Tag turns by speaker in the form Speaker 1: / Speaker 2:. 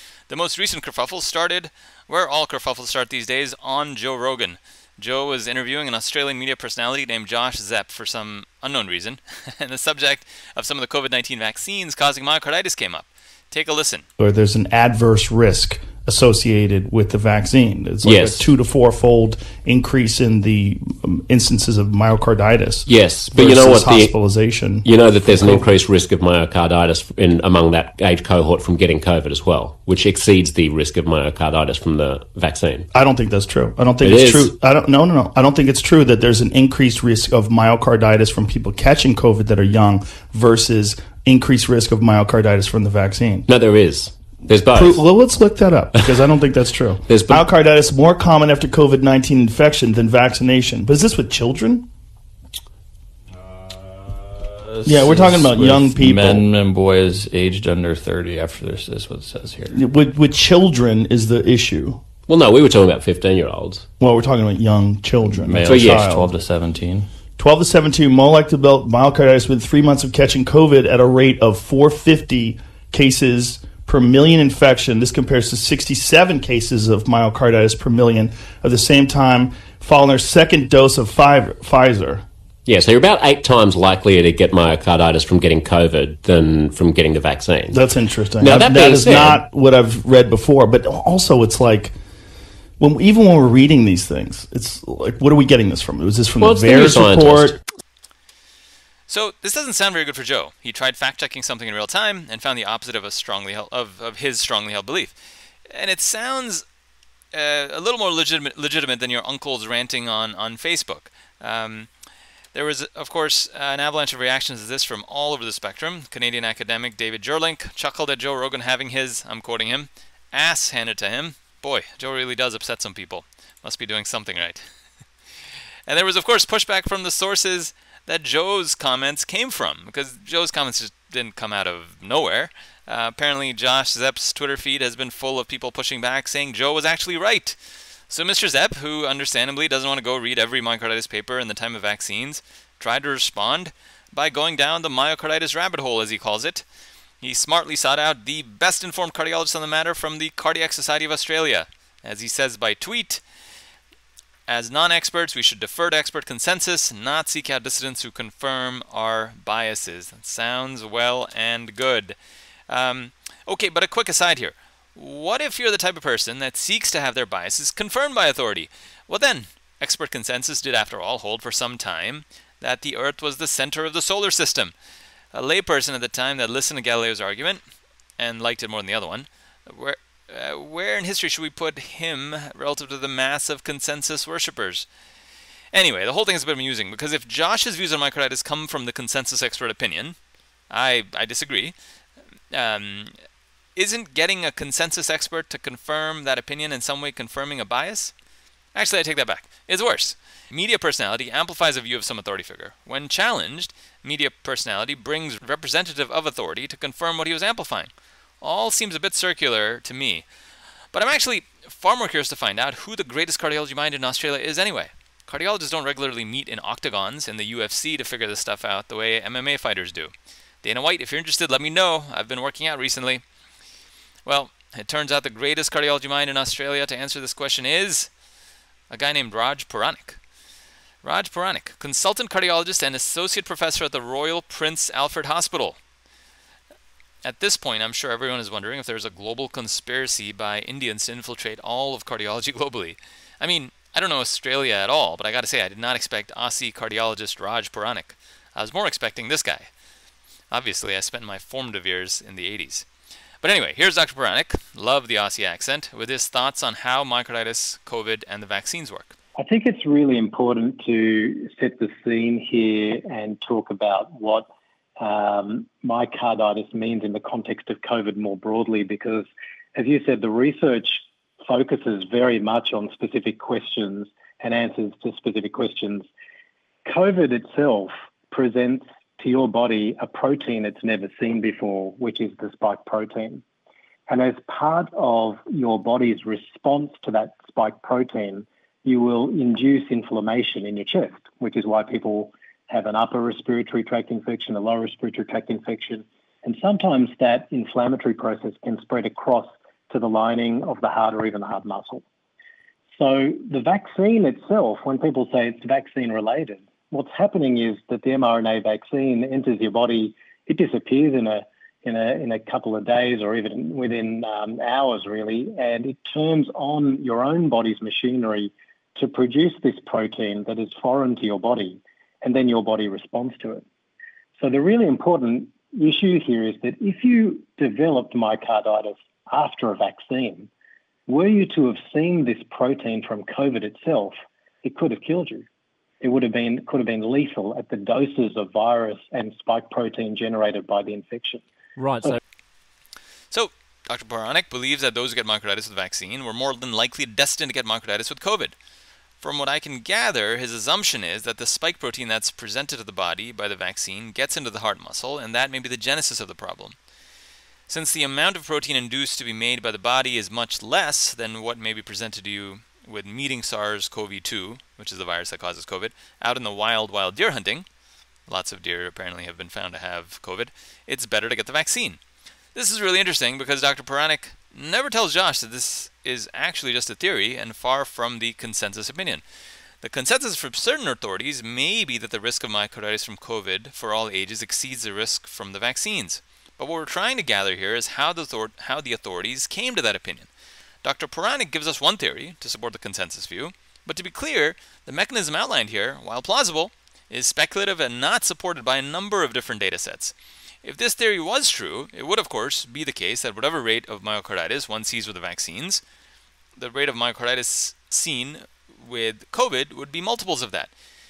Speaker 1: The most recent kerfuffle started where all kerfuffles start these days on Joe Rogan. Joe was interviewing an Australian media personality named Josh Szeps for some unknown reason, and the subject of some of the COVID 19 vaccines causing myocarditis came up. Take a listen.
Speaker 2: Or there's an adverse risk associated with the vaccine. It's like
Speaker 3: Yes.
Speaker 2: a two to four fold increase in the um, instances of myocarditis.
Speaker 3: Yes, but you know what? The,
Speaker 2: hospitalization.
Speaker 3: you know that there's an increased risk of myocarditis in among that age cohort from getting COVID as well, which exceeds the risk of myocarditis from the vaccine.
Speaker 2: I don't think that's true. I don't think
Speaker 3: It
Speaker 2: it's
Speaker 3: is.
Speaker 2: true. I don't. No, no, no. I don't think it's true that there's an increased risk of myocarditis from people catching COVID that are young versus increased risk of myocarditis from the vaccine.
Speaker 3: No, there is. There's both.
Speaker 2: Pro- Well, let's look that up because I don't think that's true.
Speaker 3: There's been-
Speaker 2: myocarditis more common after COVID nineteen infection than vaccination. But is this with children? Uh, yeah, we're talking about young people.
Speaker 4: men and boys aged under 30 after this is what it says here
Speaker 2: With with children is the issue.
Speaker 3: Well, no, we were talking about 15 year olds.
Speaker 2: Well, we're talking about young children.
Speaker 4: male
Speaker 3: So, yes,
Speaker 4: age 12 to 17
Speaker 2: 12 to 17 more likely to develop myocarditis within three months of catching COVID at a rate of 450 cases per million infection. This compares to 67 cases of myocarditis per million at the same time following their second dose of Pfi- Pfizer.
Speaker 3: Yeah, so you're about eight times likelier to get myocarditis from getting COVID than from getting the vaccine.
Speaker 2: That's interesting.
Speaker 3: Now, that
Speaker 2: that is
Speaker 3: said-
Speaker 2: not what I've read before, but also it's like. When, even when we're reading these things, it's like, what are we getting this from? Was this from
Speaker 3: Well,
Speaker 2: the
Speaker 3: it's the
Speaker 2: VAERS
Speaker 3: Scientist.
Speaker 1: So this doesn't sound very good for Joe. He tried fact-checking something in real time and found the opposite of a strongly held, of, of his strongly held belief. And it sounds uh, a little more legitimate, legitimate than your uncle's ranting on on Facebook. Um, there was, of course, an avalanche of reactions to this from all over the spectrum. Canadian academic David Juurlink chuckled at Joe Rogan having his, I'm quoting him, ass handed to him. Boy, Joe really does upset some people. Must be doing something right. And there was, of course, pushback from the sources that Joe's comments came from, because Joe's comments just didn't come out of nowhere. Uh, apparently, Josh Szeps's Twitter feed has been full of people pushing back, saying Joe was actually right. So Mr. Zepp, who understandably doesn't want to go read every myocarditis paper in the time of vaccines, tried to respond by going down the myocarditis rabbit hole, as he calls it. He smartly sought out the best informed cardiologist on the matter from the Cardiac Society of Australia. As he says by tweet, as non experts, we should defer to expert consensus, not seek out dissidents who confirm our biases. That sounds well and good. Um, okay, but a quick aside here. What if you're the type of person that seeks to have their biases confirmed by authority? Well, then, expert consensus did, after all, hold for some time that the Earth was the center of the solar system. A layperson at the time that listened to Galileo's argument and liked it more than the other one, uh, where in history should we put him relative to the mass of consensus worshippers? Anyway, the whole thing is a bit amusing because if Josh's views on myocarditis come from the consensus expert opinion, I, I disagree. Um, isn't getting a consensus expert to confirm that opinion in some way confirming a bias? Actually, I take that back. It's worse. Media personality amplifies a view of some authority figure. When challenged, media personality brings representative of authority to confirm what he was amplifying. All seems a bit circular to me. But I'm actually far more curious to find out who the greatest cardiology mind in Australia is anyway. Cardiologists don't regularly meet in octagons in the UFC to figure this stuff out the way MMA fighters do. Dana White, if you're interested, let me know. I've been working out recently. Well, it turns out the greatest cardiology mind in Australia to answer this question is a guy named Raj Puranik. Raj Puranik, consultant cardiologist and associate professor at the Royal Prince Alfred Hospital. At this point, I'm sure everyone is wondering if there's a global conspiracy by Indians to infiltrate all of cardiology globally. I mean, I don't know Australia at all, but I gotta say, I did not expect Aussie cardiologist Raj Puranik. I was more expecting this guy. Obviously, I spent my formative years in the 80s. But anyway, here's Dr. Puranik, love the Aussie accent, with his thoughts on how myocarditis, COVID, and the vaccines work.
Speaker 5: I think it's really important to set the scene here and talk about what um, myocarditis means in the context of COVID more broadly, because as you said, the research focuses very much on specific questions and answers to specific questions. COVID itself presents to your body a protein it's never seen before, which is the spike protein. And as part of your body's response to that spike protein, you will induce inflammation in your chest, which is why people have an upper respiratory tract infection, a lower respiratory tract infection, and sometimes that inflammatory process can spread across to the lining of the heart or even the heart muscle. So the vaccine itself, when people say it's vaccine related, what's happening is that the mRNA vaccine enters your body, it disappears in a in a in a couple of days or even within um, hours, really, and it turns on your own body's machinery to produce this protein that is foreign to your body, and then your body responds to it. So the really important issue here is that if you developed myocarditis after a vaccine, were you to have seen this protein from COVID itself, it could have killed you. It would have been could have been lethal at the doses of virus and spike protein generated by the infection.
Speaker 3: Right. So,
Speaker 1: so Dr. Puranik believes that those who get myocarditis with the vaccine were more than likely destined to get myocarditis with COVID. From what I can gather, his assumption is that the spike protein that's presented to the body by the vaccine gets into the heart muscle, and that may be the genesis of the problem. Since the amount of protein induced to be made by the body is much less than what may be presented to you with meeting SARS CoV 2, which is the virus that causes COVID, out in the wild while deer hunting, lots of deer apparently have been found to have COVID, it's better to get the vaccine. This is really interesting because Dr. Puranik never tells Josh that this is actually just a theory and far from the consensus opinion. The consensus from certain authorities may be that the risk of myocarditis from COVID for all ages exceeds the risk from the vaccines. But what we're trying to gather here is how the, how the authorities came to that opinion. Dr. Puranik gives us one theory to support the consensus view, but to be clear, the mechanism outlined here, while plausible, is speculative and not supported by a number of different data sets. If this theory was true, it would, of course, be the case that whatever rate of myocarditis one sees with the vaccines, the rate of myocarditis seen with COVID would be multiples of that.